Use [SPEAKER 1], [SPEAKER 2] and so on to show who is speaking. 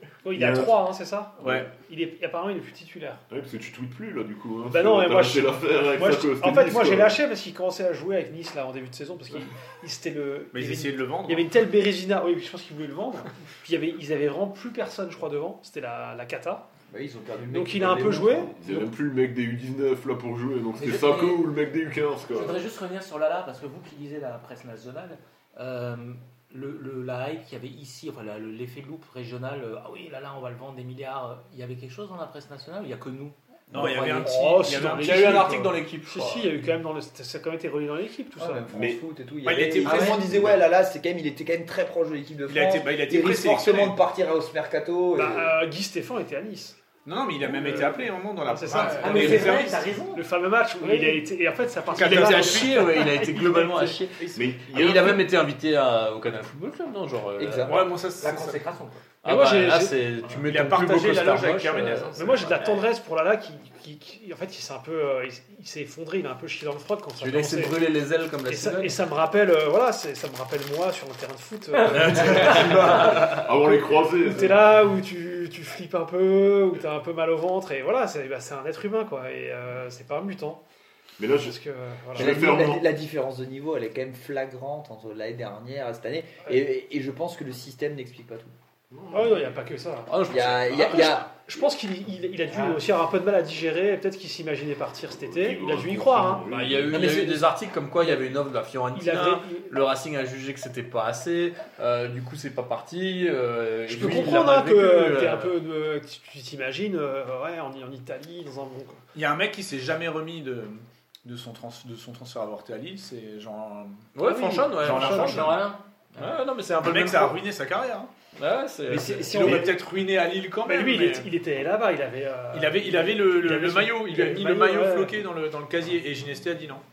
[SPEAKER 1] oh, il
[SPEAKER 2] Il y
[SPEAKER 1] a
[SPEAKER 2] a-
[SPEAKER 1] 3, hein, c'est ça
[SPEAKER 3] Ouais.
[SPEAKER 1] il est, Apparemment, il est plus titulaire.
[SPEAKER 2] Ouais, parce que tu tweets plus là du coup. Hein,
[SPEAKER 1] Bah non, mais moi,
[SPEAKER 2] j'ai
[SPEAKER 1] je-
[SPEAKER 2] l'affaire avec
[SPEAKER 1] Moi, je-
[SPEAKER 2] Sako.
[SPEAKER 1] en fait, moi
[SPEAKER 2] Nice,
[SPEAKER 1] j'ai
[SPEAKER 2] quoi.
[SPEAKER 1] lâché parce qu'il commençait à jouer avec Nice là en début de saison parce qu'il il- c'était le.
[SPEAKER 3] Mais
[SPEAKER 1] il y
[SPEAKER 3] ils
[SPEAKER 1] avait-
[SPEAKER 3] essayaient de le vendre.
[SPEAKER 1] Il y avait une telle Bérésina, oui, je pense qu'ils voulaient le vendre. Puis il y avait, ils avaient vraiment plus personne, je crois, devant. C'était la, la cata.
[SPEAKER 4] Bah, ils ont perdu le mec
[SPEAKER 1] Donc
[SPEAKER 4] qui
[SPEAKER 1] il a un
[SPEAKER 4] prenait
[SPEAKER 1] peu
[SPEAKER 4] les
[SPEAKER 1] joué.
[SPEAKER 2] Il y a même plus le mec des U19 là pour jouer, donc c'était
[SPEAKER 5] Mais-
[SPEAKER 2] Sako
[SPEAKER 5] mais-
[SPEAKER 2] ou le mec des U15
[SPEAKER 5] Je
[SPEAKER 2] quoi.
[SPEAKER 5] voudrais juste revenir sur Lala, parce que vous qui lisez la presse nationale, euh, le, le- la hype qu'il y avait ici, enfin la- le- l'effet loupe régional, euh, ah oui, Lala, on va le vendre des milliards, euh, il y avait quelque chose dans la presse nationale ou il n'y a que nous
[SPEAKER 3] Non, il y avait un petit.
[SPEAKER 1] Oh,
[SPEAKER 3] il y
[SPEAKER 1] si,
[SPEAKER 3] avait un
[SPEAKER 1] dans
[SPEAKER 3] petit- euh,
[SPEAKER 1] les-
[SPEAKER 6] Il y a eu un article dans l'équipe. je
[SPEAKER 1] Si,
[SPEAKER 6] crois.
[SPEAKER 1] si, il y a eu quand même dans le. Ça a quand même été relié dans l'équipe, tout
[SPEAKER 4] Ouais,
[SPEAKER 1] ça.
[SPEAKER 4] même France
[SPEAKER 2] Mais-
[SPEAKER 4] Foot et tout. Il,
[SPEAKER 3] Ouais, il
[SPEAKER 4] avait-
[SPEAKER 3] était
[SPEAKER 4] tout le monde
[SPEAKER 3] pressé.
[SPEAKER 4] disait ouais là là c'est quand même il était quand même très proche de l'équipe de France.
[SPEAKER 3] Il a été, bah, il a été
[SPEAKER 4] il risque forcément
[SPEAKER 3] présélectionné.
[SPEAKER 4] de partir au mercato. et-
[SPEAKER 1] Bah, euh, Guy Stéphane était à Nice.
[SPEAKER 3] Non, non, mais il a même
[SPEAKER 1] Euh,
[SPEAKER 3] été appelé à un moment dans la.
[SPEAKER 1] c'est ça.
[SPEAKER 3] Ouais,
[SPEAKER 1] Ah,
[SPEAKER 3] dans
[SPEAKER 1] mais
[SPEAKER 3] les
[SPEAKER 1] c'est
[SPEAKER 3] réserves.
[SPEAKER 5] t'as raison
[SPEAKER 1] Le fameux match où
[SPEAKER 5] Oui.
[SPEAKER 1] il a été. Et en fait, ça part.
[SPEAKER 3] Quand
[SPEAKER 6] Il a été à chier, ouais, il a été globalement à chier.
[SPEAKER 2] Mais
[SPEAKER 6] Et il a même été invité à- au Canal Football Club, non Genre. euh,
[SPEAKER 4] Exact.
[SPEAKER 3] Ouais, moi ça,
[SPEAKER 7] La
[SPEAKER 3] c'est ça.
[SPEAKER 7] consécration. quoi.
[SPEAKER 6] Ah
[SPEAKER 1] Mais moi,
[SPEAKER 6] bah,
[SPEAKER 1] j'ai-
[SPEAKER 6] là,
[SPEAKER 1] j'ai-
[SPEAKER 6] c'est- tu mets
[SPEAKER 3] Il a
[SPEAKER 6] ton plus beau
[SPEAKER 3] partagé la
[SPEAKER 6] costard
[SPEAKER 3] loge avec
[SPEAKER 6] moche,
[SPEAKER 3] Herménez,
[SPEAKER 6] euh,
[SPEAKER 3] hein.
[SPEAKER 1] Mais moi, j'ai de la tendresse pour Lala qui, qui, qui- en fait, il s'est un peu, euh, il, s- il s'est effondré, il a un peu chié dans le froid quand
[SPEAKER 6] Je
[SPEAKER 1] ça a
[SPEAKER 6] vais laisser
[SPEAKER 1] commencé.
[SPEAKER 6] brûler les ailes comme la
[SPEAKER 1] Et ça,
[SPEAKER 6] cigale.
[SPEAKER 1] et ça me rappelle, euh, voilà, c'est- ça me rappelle moi sur un terrain de foot.
[SPEAKER 6] Ah,
[SPEAKER 1] euh,
[SPEAKER 2] avant les croisés.
[SPEAKER 1] où t'es là, où tu, tu flippes un peu, où t'as un peu mal au ventre, et voilà, c'est bah, c'est un être humain, quoi, et euh, c'est pas un mutant.
[SPEAKER 2] Mais là, je,
[SPEAKER 1] Parce que, euh, voilà.
[SPEAKER 2] Je
[SPEAKER 4] la,
[SPEAKER 2] vais faire
[SPEAKER 4] la-
[SPEAKER 2] mon-
[SPEAKER 4] la différence de niveau, elle est quand même flagrante entre l'année dernière et cette année. Et, et je pense que le système n'explique pas tout.
[SPEAKER 1] Ah ouais, non, il n'y a pas que ça.
[SPEAKER 6] Ah, je-
[SPEAKER 4] Il y a, il y a- il y a-
[SPEAKER 1] Je pense qu'il il, il a dû
[SPEAKER 6] Ah.
[SPEAKER 1] aussi avoir un peu de mal à digérer, et peut-être qu'il s'imaginait partir cet été, il a dû y croire. Hein.
[SPEAKER 6] bah, Il y a eu,
[SPEAKER 4] Non,
[SPEAKER 6] il
[SPEAKER 4] mais
[SPEAKER 6] y a eu
[SPEAKER 4] c'est-
[SPEAKER 6] des articles comme quoi il y avait une offre de la
[SPEAKER 1] Il
[SPEAKER 6] Fiorentina.
[SPEAKER 1] avait,
[SPEAKER 6] Le Racing a jugé que c'était pas assez, euh, du coup c'est pas parti. euh,
[SPEAKER 1] je
[SPEAKER 6] et
[SPEAKER 1] peux
[SPEAKER 6] lui, il a
[SPEAKER 1] comprendre
[SPEAKER 6] mal
[SPEAKER 1] hein, que
[SPEAKER 6] vécu, euh,
[SPEAKER 1] t'es un peu de- tu tu t'imagines, euh, ouais, en, en Italie, dans un bon. quoi.
[SPEAKER 3] Il y a un mec qui s'est jamais remis de, de, son trans, de son transfert avorté à Lille, c'est Jean. Ah
[SPEAKER 6] Ouais, Fanchon, ouais.
[SPEAKER 3] Jean
[SPEAKER 6] Fanchon.
[SPEAKER 3] Lafranche.
[SPEAKER 5] Jean-Alain
[SPEAKER 6] Ouais, non, mais c'est un peu
[SPEAKER 3] Le
[SPEAKER 6] le
[SPEAKER 3] mec,
[SPEAKER 6] même
[SPEAKER 3] ça a
[SPEAKER 6] pro-
[SPEAKER 3] ruiné sa carrière. hein.
[SPEAKER 6] Ouais, c'est.
[SPEAKER 1] Mais si, si
[SPEAKER 3] Il
[SPEAKER 1] on
[SPEAKER 3] aurait peut-être ruiné à Lille quand
[SPEAKER 1] Mais
[SPEAKER 3] même.
[SPEAKER 1] lui, il,
[SPEAKER 3] mais-
[SPEAKER 1] est- il était là-bas, il avait. euh,
[SPEAKER 3] il avait, il avait le, le-
[SPEAKER 1] il avait
[SPEAKER 3] le
[SPEAKER 1] son-
[SPEAKER 3] maillot, il lui a mis le maillot
[SPEAKER 1] ouais.
[SPEAKER 3] floqué dans le, dans le casier et Ginesté a dit non.